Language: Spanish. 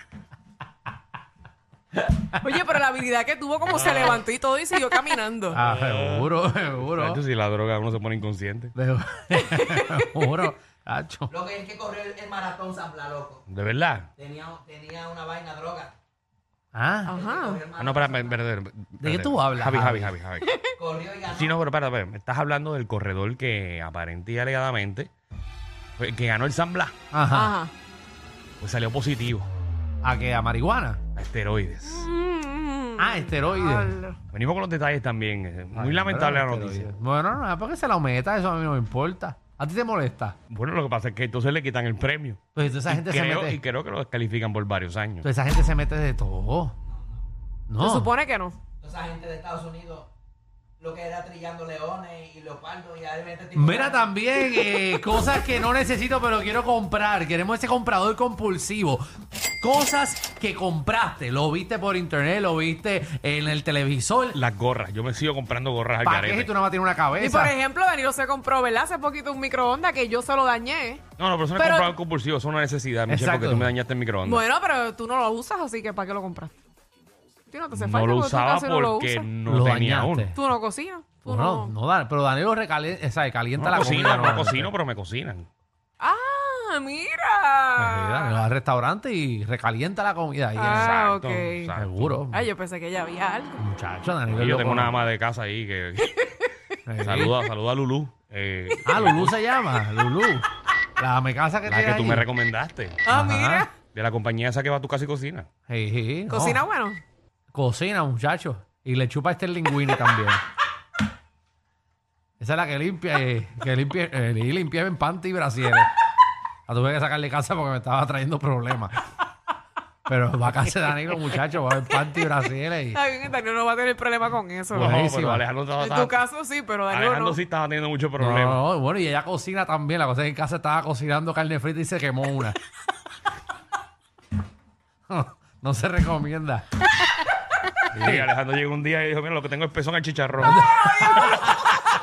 Oye, pero la habilidad que tuvo como se levantó y todo y siguió caminando. Ah, seguro, seguro. Chacho, si la droga uno se pone inconsciente. Seguro. Hacho. Lo que es que corrió el, el maratón San Blas, loco. De verdad. Tenía, tenía una vaina droga. Ah, Ajá. Ah, no, espérate, espérate, espérate. ¿De qué tú hablas, Javi, Javi, Javi? Javi, Javi. Corrió y ganó. Sí, no, pero espérate, espérate. Me Estás hablando del corredor que aparente y alegadamente fue- que ganó el San Blas. ajá. Ajá. Pues salió positivo. ¿A qué? ¿A marihuana? A esteroides. Mm, Ah, esteroides. diablo. Venimos con los detalles también. eh, Muy Ay, lamentable la pero noticia. esteroides. Bueno, no, es porque se la aumenta, eso a mí no me importa. ¿A ti te molesta? Bueno, lo que pasa es que entonces le quitan el premio. Pues entonces esa gente se Creo, mete. y creo que lo descalifican por varios años. Entonces esa gente se mete de todo. No. Se supone que no. Esa gente de Estados Unidos, lo que era trillando leones y leopardos y ahí mete tipo- Mira también eh, cosas que no necesito pero quiero comprar. Queremos ese comprador compulsivo. Cosas que compraste. Lo viste por internet, lo viste en el televisor. Las gorras. Yo me sigo comprando gorras al ¿Para qué si carete. tú nada más tienes una Y por cabeza? ejemplo, Danilo se compró, ¿verdad? Hace poquito un microondas que yo se lo dañé. No, no, pero eso no es Pero- comprador compulsivo, eso es una necesidad, Michelle, Exacto. porque tú me dañaste el microondas. Bueno, pero tú no lo usas, así que ¿para qué lo compraste? Tú no te hace no falta lo porque tú usaba casi no lo porque usas. no Lo tenía dañaste. uno. Tú no cocinas. Tú No, no. no, Dan- pero Danilo recale- o sea, No calienta la cocino, comida. no normalmente. cocino, pero me cocinan. Ah, Sí, Danilo va mira. al restaurante y recalienta la comida. ahí. Ah, Exacto, ok. exacto. Seguro. Ay, yo pensé que ya había algo. Muchacho, Danilo. Y es yo loco, tengo una ¿no? ama de casa ahí que Sí. saluda, saluda a Lulú. eh, Ah, Lulú se llama. Lulú. La me casa que la tiene que tú allí. me recomendaste. Ah, Ajá. mira. De la compañía esa que va a tu casa y cocina. Sí, sí, no. Cocina bueno. Cocina, muchachos. Y le chupa este linguini también. Esa es la que limpia, eh, que limpia, eh, y limpia en panty y brasieres. La tuve que sacarle casa porque me estaba trayendo problemas. Pero va a casa de Danilo, muchachos, va a ver panty y brasieres. Y... Está bien, que Danilo no va a tener problema con eso. No, Buenísima. pero Alejandro estaba- En tu caso sí, pero Danilo Alejandro no. sí estaba teniendo muchos No, problemas. no, no, bueno, y ella cocina también. La cosa es que en casa estaba cocinando carne frita y se quemó una. no se recomienda. Y Alejandro llegó un día y dijo, mira, lo que tengo es pezón al chicharrón.